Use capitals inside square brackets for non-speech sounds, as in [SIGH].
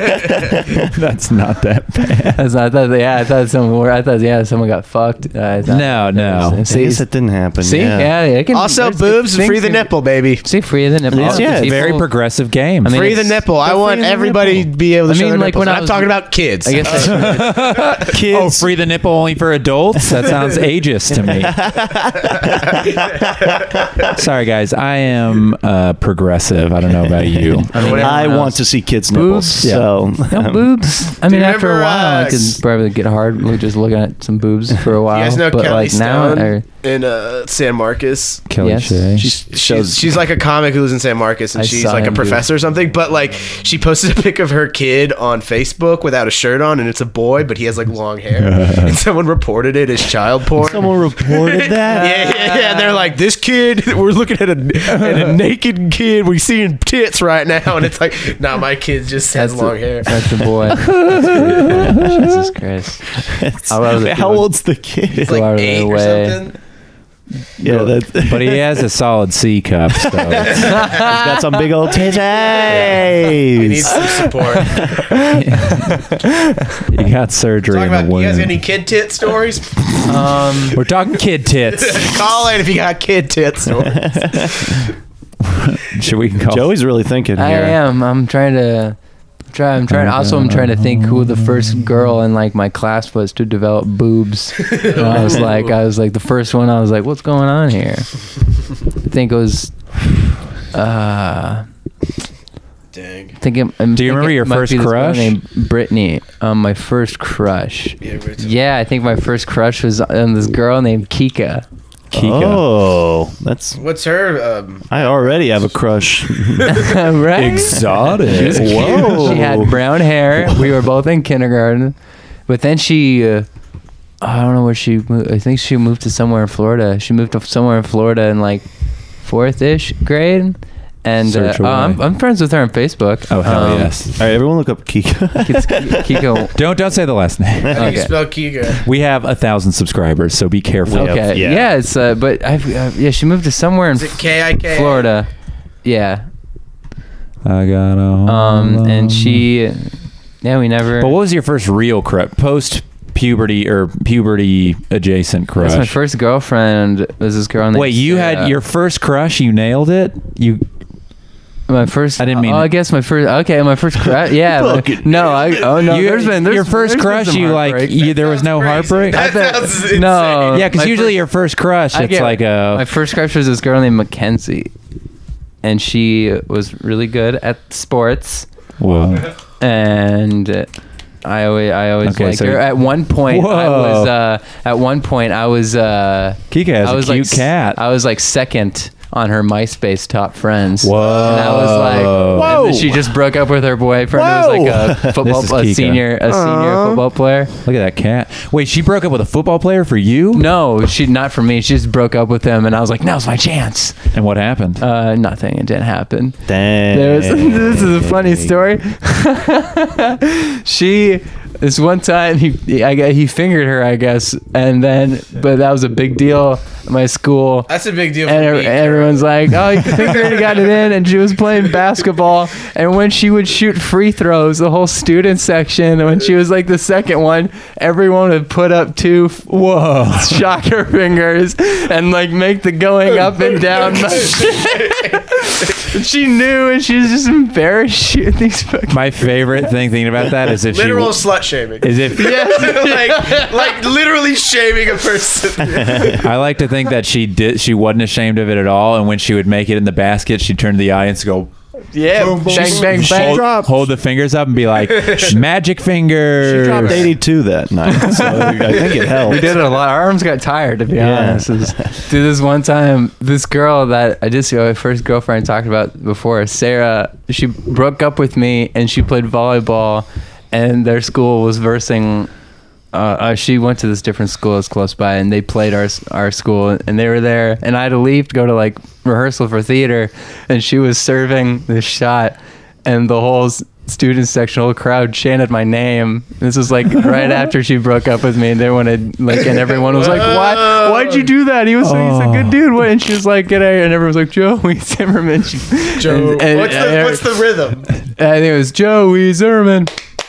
that's not that bad. That's not that. Yeah, I thought someone. I thought yeah, someone got fucked. Uh, it's not- No, no. I guess it didn't happen. See, yeah, it can, Also, there's- boobs, things free the can- nipple, baby. See, free the nipple. It's, yeah, it's very People- progressive game. I mean, Free the it's- nipple. I want everybody to be able to I show mean, their like, nipples. when I I'm was- talking about kids. I guess that's- Kids. Oh, free the nipple only for adults? That [LAUGHS] sounds ageist to me. [LAUGHS] Sorry, guys. I am uh, progressive. I don't know [LAUGHS] about [LAUGHS] you. I everyone want else- to see kids' nipples. Yeah. So [LAUGHS] [LAUGHS] Um, No boobs. I Um, mean, Do you after a remember, while, uh, I could s- probably get hard with just looking at some boobs for a [LAUGHS] while. You guys know but Kelly like Stone now, or, in uh, San Marcos? Kelly Yes. Shea. She's, she's like a comic who lives in San Marcos and I she's saw like a him do professor or something. But like, she posted a pic of her kid on Facebook without a shirt on, and it's a boy, but he has like long hair. [LAUGHS] and someone reported it as child porn. [LAUGHS] someone reported that. [LAUGHS] yeah, yeah, yeah. And they're like, this kid, [LAUGHS] we're looking at a, [LAUGHS] at a naked kid. We're seeing tits right now. And it's like, nah, my kid just has That's long the- hair. that's the boy. That's pretty funny. Jesus Christ. It's- I love that how people- old's the kid? Go out of Eight their or way. something. yeah, that, [LAUGHS] But he has a solid C cup. [LAUGHS] So it's- he's got some big old titties. He [LAUGHS] needs some [LAUGHS] support. he got surgery Talking in the about, you guys womb. got any kid tit stories? Um, We're talking kid tits. [LAUGHS] Call in if you got kid tit stories. [LAUGHS] Should we call? Joey's really thinking here. I am. I'm trying to. Try, I'm Oh, trying. Also, I'm trying to think who the first girl in like my class was to develop [LAUGHS] boobs. And I was like, I was like the first one. I was like, what's going on [LAUGHS] here? I think it was. Uh, Dang. think it, I'm Do you thinking remember it your might first be this girl crush? Named Brittany. Um, my first crush. Yeah, Brittany. Yeah, I think my first crush was on this girl named Kika. [LAUGHS] Kika. Oh, that's. [LAUGHS] What's her? Um, I already have a crush. right? Exotic. Whoa. [LAUGHS] She had brown hair. We were both in kindergarten, but then she, uh, I don't know where she. Moved. I think she moved to somewhere in Florida. She moved to somewhere in Florida in like fourth ish grade, and uh, Search oh, I'm, away. I'm friends with her on Facebook. Oh hell Um, yes. All right, everyone look up Kika. It's Ki- Kiko. Don't don't say the last name. How do you [LAUGHS] Okay. spell uh, Kiga? We have a thousand subscribers, so be careful. Yeah, Okay. yeah. Yeah. It's uh, but I've, i yeah she moved to somewhere in Is it K I K? Florida. Yeah. I got a Um, and she, yeah, we never. But what was your first real crush? Post puberty or puberty adjacent crush? That's my first girlfriend. Was this girl? Named Wait, you had your first crush? You nailed it. You. My first. I didn't mean. Oh, I guess my first. Okay, my first [LAUGHS] crush. Yeah. Fucking but- no. I, oh no. You- there's been there's, your first there's been crush. some You [LAUGHS] like heartbreak. you, there was no heartbreak. I bet- [LAUGHS] no. Yeah, because Uh, my usually first- your first crush, I it's get- like a. My first crush was this girl named Mackenzie, and she was really good at sports. Whoa. [LAUGHS] And I always, I always Okay, liked so- her. At one point, I Whoa. was. Uh, at one point, I was. Uh, Kika has I a was cute like, s- cat. I was like second on her MySpace top friends. Whoa. And I was like, Oh. Whoa. and then she just broke up with her boyfriend who was like [LAUGHS] This a football, is a Kika. senior, a senior Aw. football player. Look at that cat. Wait, she broke up with a football player for you? No, she not for me. She just broke up with him, and I was like, now's my chance. And what happened? Uh, nothing. It didn't happen. Dang. There [LAUGHS] was- [LAUGHS] this is a funny story. [LAUGHS] she this one time he I gue- he fingered her I guess and then but that was a big deal at my school. That's a big deal. and ev- everyone's like, [LAUGHS] "Oh, he fingered it, got it in," and she was playing basketball. And when she would shoot free throws, the whole student section, when she was like the second one, everyone would put up two f- whoa [LAUGHS] shocker fingers and like make the going up and [LAUGHS] down. she knew, and she was just embarrassed shooting these [LAUGHS] fucking. My favorite thing thinking about that is if Literal she slut shaming. [LAUGHS] is if like, like literally shaming a person. I like to think that she did. She wasn't ashamed of it at all, and when she would make it in the basket, she'd turn to the audience and go. Yeah, bang, bang, bang. Hold, hold the fingers up and be like, "Magic finger." She dropped 82 that night, so I [LAUGHS] think it helped. We did it a lot. Our arms got tired, to be Yeah. honest. It was- [LAUGHS] Dude, this one time, this girl that I just, my first girlfriend I talked about before, Sarah, she broke up with me and she played volleyball, and their school was versing. Uh, uh, she went to this different school that's close by, and they played our our school, and they were there. And I had to leave to go to like rehearsal for theater, and she was serving this shot, and the whole s- student section, whole crowd chanted my name. This [LAUGHS] was like right after she broke up with me, and they wanted like, and everyone was like, "What? Why'd you do that? He was he's a Oh. good dude." What? And she was like, "Good," day," and everyone was like, "Joey [LAUGHS] Zimmerman." She, Joe, and- and- what's, the, and- what's the rhythm? and I think it was [LAUGHS] Joey Zimmerman.